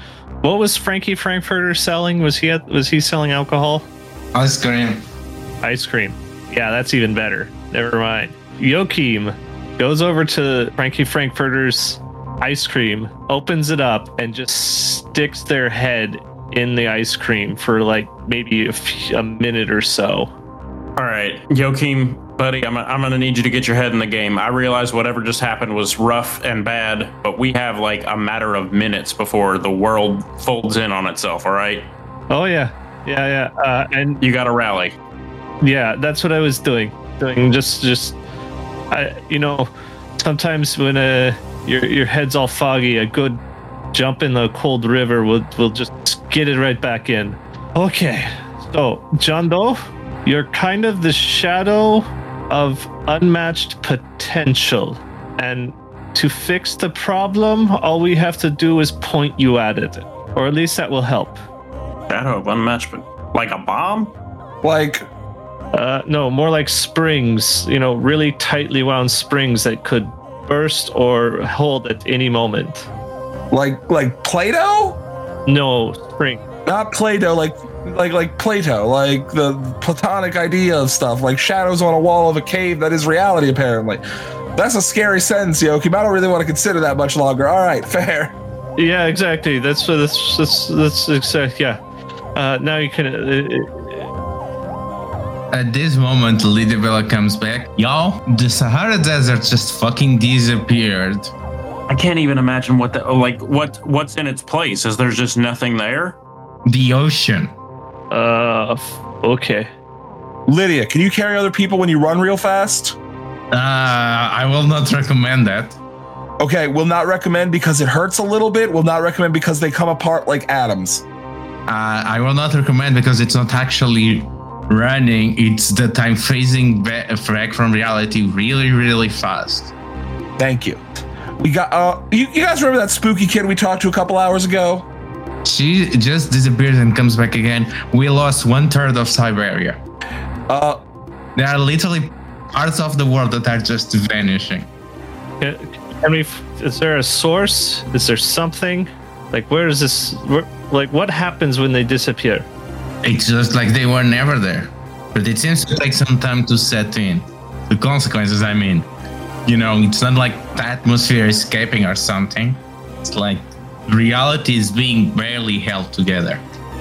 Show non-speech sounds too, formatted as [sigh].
what was Frankie Frankfurter selling? Was he at, was he selling alcohol? Ice cream. Ice cream. Yeah, that's even better. Never mind. Joachim goes over to Frankie Frankfurter's ice cream, opens it up, and just sticks their head in the ice cream for like maybe a, f- a minute or so. All right, Joachim, buddy, I'm, I'm gonna need you to get your head in the game. I realize whatever just happened was rough and bad, but we have like a matter of minutes before the world folds in on itself. All right, Oh yeah, yeah, yeah. Uh, and you got to rally. Yeah, that's what I was doing. Doing just just I you know, sometimes when uh your your head's all foggy, a good jump in the cold river will will just get it right back in. Okay. So, John Doe, you're kind of the shadow of unmatched potential. And to fix the problem, all we have to do is point you at it. Or at least that will help. Shadow of unmatched, but like a bomb. Like Uh, no, more like springs, you know, really tightly wound springs that could burst or hold at any moment. like like Plato? No, spring. Not Plato, like like like Plato, like the platonic idea of stuff, like shadows on a wall of a cave that is reality, apparently. That's a scary sentence, Yoki. I don't really want to consider that much longer. All right, [laughs] fair. Yeah, exactly. That's that's that's that's exact. Yeah. Uh, now you can. Uh, At this moment, Lydia Bella comes back. Y'all, the Sahara Desert just fucking disappeared. I can't even imagine what the like what what's in its place. Is there just nothing there? The ocean. uh, okay. Lydia, can you carry other people when you run real fast? Uh, I will not recommend that. Okay, will not recommend because it hurts a little bit. Will not recommend because they come apart like atoms. Uh, I will not recommend because it's not actually running, it's that I'm phasing back back from reality really, really fast. Thank you. We got. Uh, you, you guys remember that spooky kid we talked to a couple hours ago? She just disappears and comes back again. We lost one third of Siberia. Uh, There are literally parts of the world that are just vanishing. Can, can we? Is there a source? Is there something? Like where is this? Where, like what happens when they disappear? It's just like they were never there. But it seems to take some time to set in. The consequences, I mean. You know, it's not like the atmosphere escaping or something. It's like reality is being barely held together.